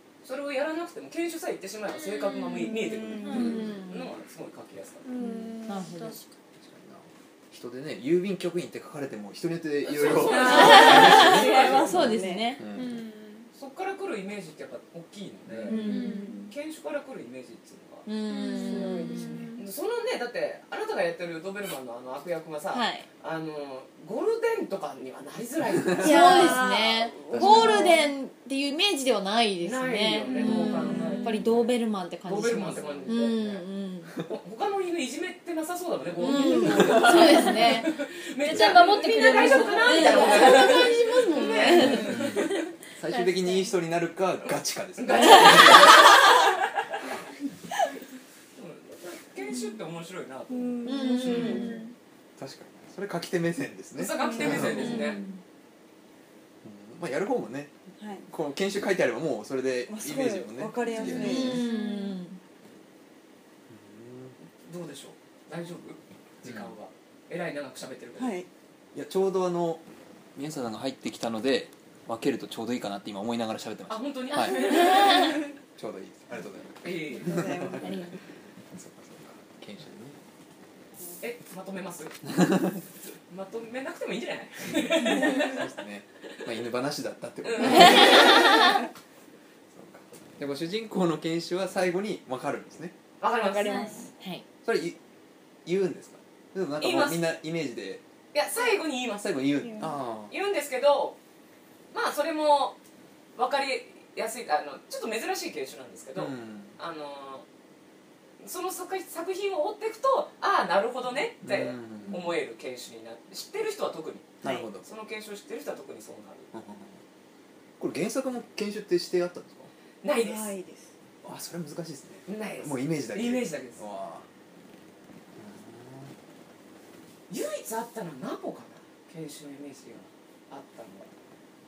それをやらなくても研修さえ行ってしまえば性格が見見えてくるっていうのはすごい書きやすか った。うんなるほど確か確かにな人でね郵便局員って書かれても人によっていろいろまあそうですねうにうんんそこから来るイメージってやっぱ大きいので、うんうん研修から来るイメージっていうのが、うんそのねだってあなたがやってるドベルマンのあの悪役がさ、はいあのゴールデンとかにはなりづらいそうですねーゴールデンっていうイメージではないですないねよねうんどう考えてもやっぱりドーベルマンって感ドじベしルマまンってす感じうで、んうんほ他の犬いじめってなさそうだもんねゴールデン、そうですねめめっちゃ守ってくれるみんな大丈夫かなみたいなそんな感じしますもんね最終的にいい人になるかガチかですね研修って面白いなと、うんうん確かにそれ書き手目線ですねそれ書き手目線ですね、うんまあやる方もねはいこう研修書いてあればもうそれでイまあすごメいージもねわかりやすいできうるんしどうでしょう大丈夫時間は、えらい長く喋ってるけど、はいいやちょうどあの宮下さんが入ってきたので分けるとちょうどいいかなって今思いながら喋ってまあし本当に、たはいちょうどいいですありがとうござい まいえいえありがとうございますありがとうすそっかそっか研修ねえまとめますまとめなくてもいいんじゃないそうですね。まあ犬話だったってこと。うんそうかでも主人公の研修は最後に分かるんですね。わかりますわかりはまいすはいそれい言うんですか。でもなんか言いもまうすみんなイメージでいや最後に言います最後に言う言い。ますあ言うんですけどまあそれも分かりやすいあのちょっと珍しい研修なんですけあ。うど、ん。あのその作作品を追っていくとああなるほどねってうん思える研修になって知ってる人は特になるほど。その研修を知ってる人は特にそうなるうんこれ原作も研修って指定あったんですか。ないです、ないですあ、それ難しいですね。ないですもうイメージだけ。イメージだけですわあ。唯一あったのは何個かな研修のイメージがあったのは